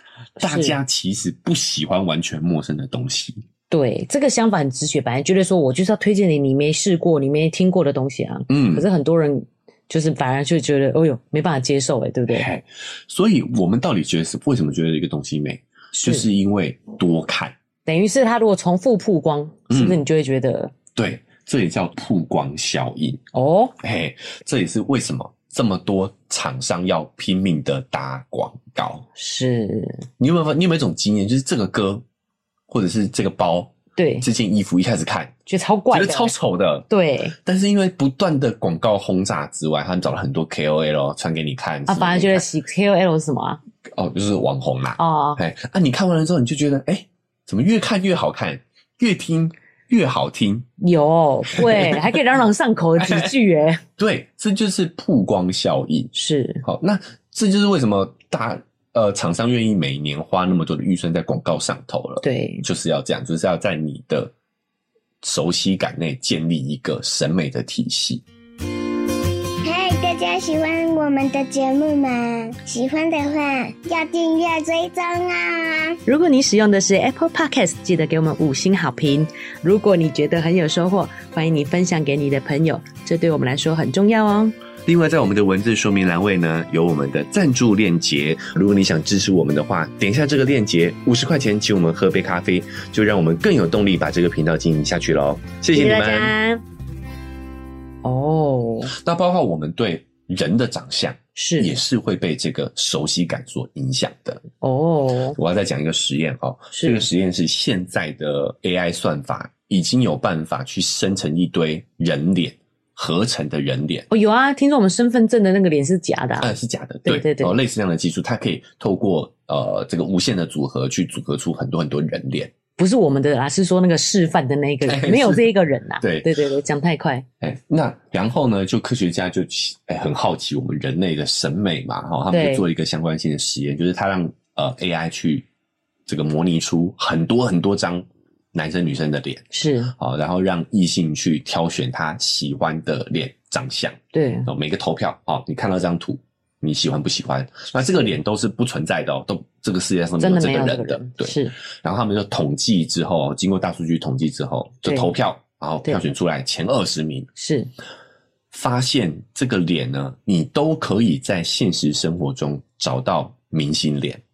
是大家其实不喜欢完全陌生的东西，对，这个想法很直觉，本来觉得说我就是要推荐你你没试过、你没听过的东西啊。嗯可，是很多人就是反而就觉得，哦呦，没办法接受哎、对不对？嘿所以我们到底觉得是为什么觉得一个东西美，就是因为多看，等于是他如果重复曝光，嗯是不是你就会觉得、对，这也叫曝光效应，哦，嘿，这也是为什么这么多厂商要拼命的打广告。是，你有没有发你有没有一种经验，就是这个歌或者是这个包、对，这件衣服，一开始看觉得超怪觉的，得超丑的，对但是因为不断的广告轰炸之外，他们找了很多 KOL 哦传给你看啊，反而觉得是喜 KOL 是什么啊？哦，就是网红啦。哦，哎、啊，你看完了之后，你就觉得哎、怎么越看越好看，越听越好听？有会，还可以朗朗上口的几句哎、对，这就是曝光效应。是好，那这就是为什么大呃厂商愿意每年花那么多的预算在广告上头了。对，就是要这样，就是要在你的熟悉感内建立一个审美的体系。嗨，大家喜欢我们的节目吗？喜欢的话要订阅追踪啊！如果你使用的是 Apple Podcast，记得给我们五星好评。如果你觉得很有收获，欢迎你分享给你的朋友，这对我们来说很重要哦。另外，在我们的文字说明栏位呢，有我们的赞助链接。如果你想支持我们的话，点一下这个链接，五十块钱请我们喝杯咖啡，就让我们更有动力把这个频道经营下去喽。谢谢你们。家。哦，那包括我们对人的长相是也是会被这个熟悉感所影响的。哦，我要再讲一个实验哦，是这个实验是现在的 AI 算法已经有办法去生成一堆人脸合成的人脸，哦有啊，听说我们身份证的那个脸是假的、啊呃，是假的，对对对哦，类似这样的技术，它可以透过呃这个无限的组合去组合出很多很多人脸。不是我们的啊，是说那个示范的那一个 哎人，没有这一个人呐、啊。对对对对，讲太快，哎，那然后呢？就科学家就哎很好奇我们人类的审美嘛，哈、他们对就做了一个相关性的实验，就是他让呃 AI 去这个模拟出很多很多张男生女生的脸，是好，然后让异性去挑选他喜欢的脸长相，对哦，每个投票，哦，你看到这张图，你喜欢不喜欢？那这个脸都是不存在的哦，都这个世界上真的这没个有这人个的人，，对。是然后他们就统计之后，经过大数据统计之后，就对投票，然后对票选出来前二十名，是发现这个脸呢，你都可以在现实生活中找到明星脸，